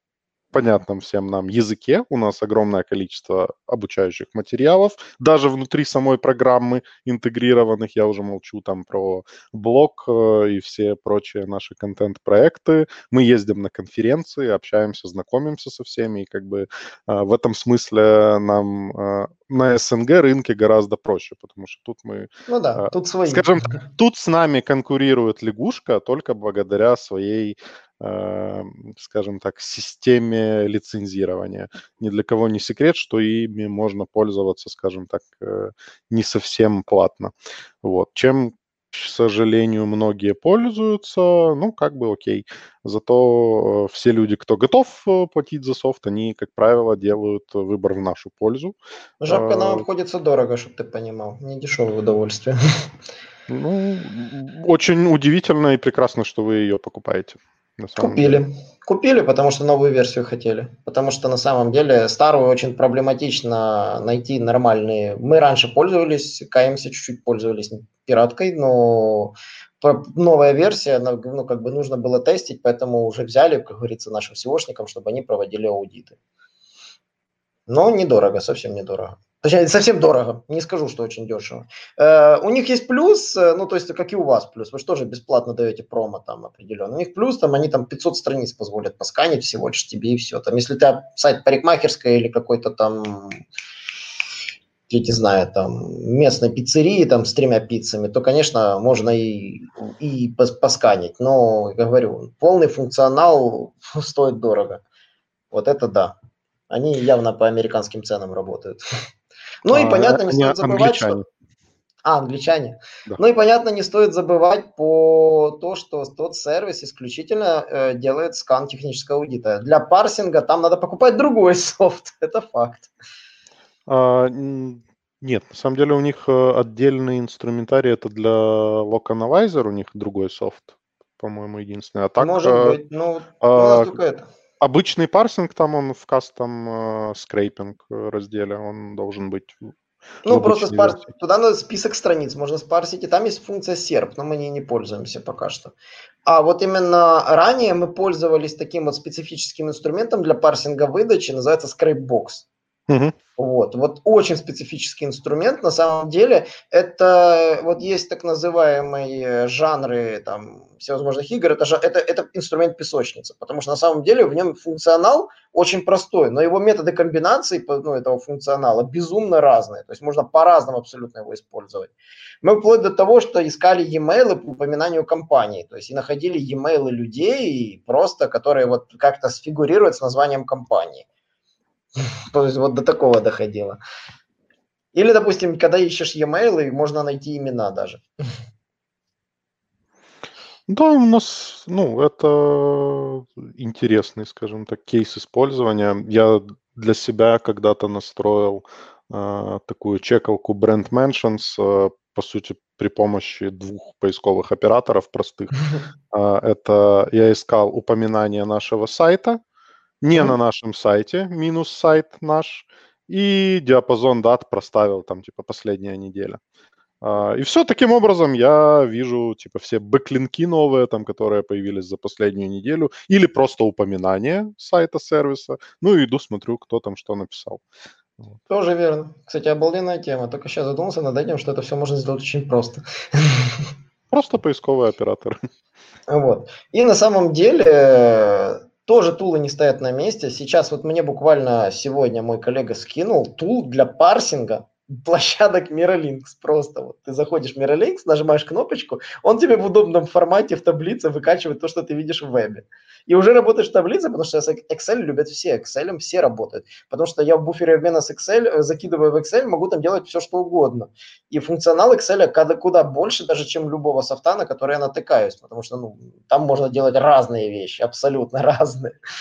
понятном всем нам языке. У нас огромное количество обучающих материалов. Даже внутри самой программы интегрированных, я уже молчу там про блог э, и все прочие наши контент-проекты. Мы ездим на конференции, общаемся, знакомимся со всеми. И как бы э, в этом смысле нам э, на СНГ рынке гораздо проще, потому что тут мы... Ну да, тут свои. Скажем, тут с нами конкурирует лягушка только благодаря своей скажем так, системе лицензирования. Ни для кого не секрет, что ими можно пользоваться, скажем так, э, не совсем платно. Вот. Чем, к сожалению, многие пользуются, ну, как бы окей. Зато э, все люди, кто готов э, платить за софт, они, как правило, делают выбор в нашу пользу. Жабка нам обходится дорого, чтобы ты понимал. Не дешевое удовольствие. Ну, очень удивительно и прекрасно, что вы ее покупаете. Купили. Деле. Купили, потому что новую версию хотели. Потому что на самом деле старую очень проблематично найти нормальные. Мы раньше пользовались, каемся, чуть-чуть пользовались пираткой, но новая версия, ну, как бы нужно было тестить, поэтому уже взяли, как говорится, нашим SEOшникам, чтобы они проводили аудиты. Но недорого, совсем недорого. Точнее, совсем дорого. Не скажу, что очень дешево. Э, у них есть плюс, э, ну, то есть, как и у вас плюс. Вы же тоже бесплатно даете промо там определенно. У них плюс, там, они там 500 страниц позволят посканить всего лишь тебе и все. Там, если ты сайт парикмахерской или какой-то там я не знаю, там, местной пиццерии там с тремя пиццами, то, конечно, можно и, и посканить. Но, говорю, полный функционал стоит дорого. Вот это да. Они явно по американским ценам работают. Ну и А, понятно, не стоит забывать, что... англичане. А, англичане. Да. Ну и понятно, не стоит забывать по то, что тот сервис исключительно э, делает скан технического аудита. Для парсинга там надо покупать другой софт. Это факт. А, Нет, на самом деле у них э, отдельный инструментарий, это для Lock Analyzer, у них другой софт, по-моему, единственный. А так Может э, быть. Ну, у а, нас только это. Обычный парсинг там, он в кастом скрейпинг разделе, он должен быть Ну, просто обычной спар... версии. туда надо список страниц, можно спарсить, и там есть функция SERP, но мы ней не пользуемся пока что. А вот именно ранее мы пользовались таким вот специфическим инструментом для парсинга выдачи, называется Scrapebox. Мгм. Вот, вот очень специфический инструмент. На самом деле, это вот есть так называемые жанры там всевозможных игр. Это, жа- это, это инструмент песочницы, потому что на самом деле в нем функционал очень простой, но его методы комбинации ну, этого функционала безумно разные. То есть можно по-разному абсолютно его использовать. Мы вплоть до того, что искали e-mail по упоминанию компании, то есть и находили e-mail людей просто, которые вот как-то сфигурируют с названием компании. То есть вот до такого доходило. Или, допустим, когда ищешь e-mail, можно найти имена даже. Да, у нас, ну, это интересный, скажем так, кейс использования. Я для себя когда-то настроил э, такую чекалку Brand Mentions, э, по сути, при помощи двух поисковых операторов простых. А, Это я искал упоминание нашего сайта, не на нашем сайте, минус сайт наш, и диапазон дат проставил там, типа, последняя неделя. А, И все, таким образом я вижу, типа, все бэклинки новые, там, которые появились за последнюю неделю, или просто упоминание сайта сервиса, ну и иду, смотрю, кто там что написал. Тоже верно. Кстати, обалденная тема. Только сейчас задумался над этим, что это все можно сделать очень просто. Просто поисковый оператор. Вот. И на самом деле тоже тулы не стоят на месте. Сейчас вот мне буквально сегодня мой коллега скинул тул для парсинга площадок Miralinks. Просто вот ты заходишь в Miralinks, нажимаешь кнопочку, он тебе в удобном формате в таблице выкачивает то, что ты видишь в вебе. И уже работаешь в таблице, потому что Excel любят все, Excel все работают. Потому что я в буфере обмена с Excel, э, закидываю в Excel, могу там делать все, что угодно. И функционал Excel куда, куда больше даже, чем любого софта, на который я натыкаюсь, потому что ну, там можно делать разные вещи, абсолютно разные.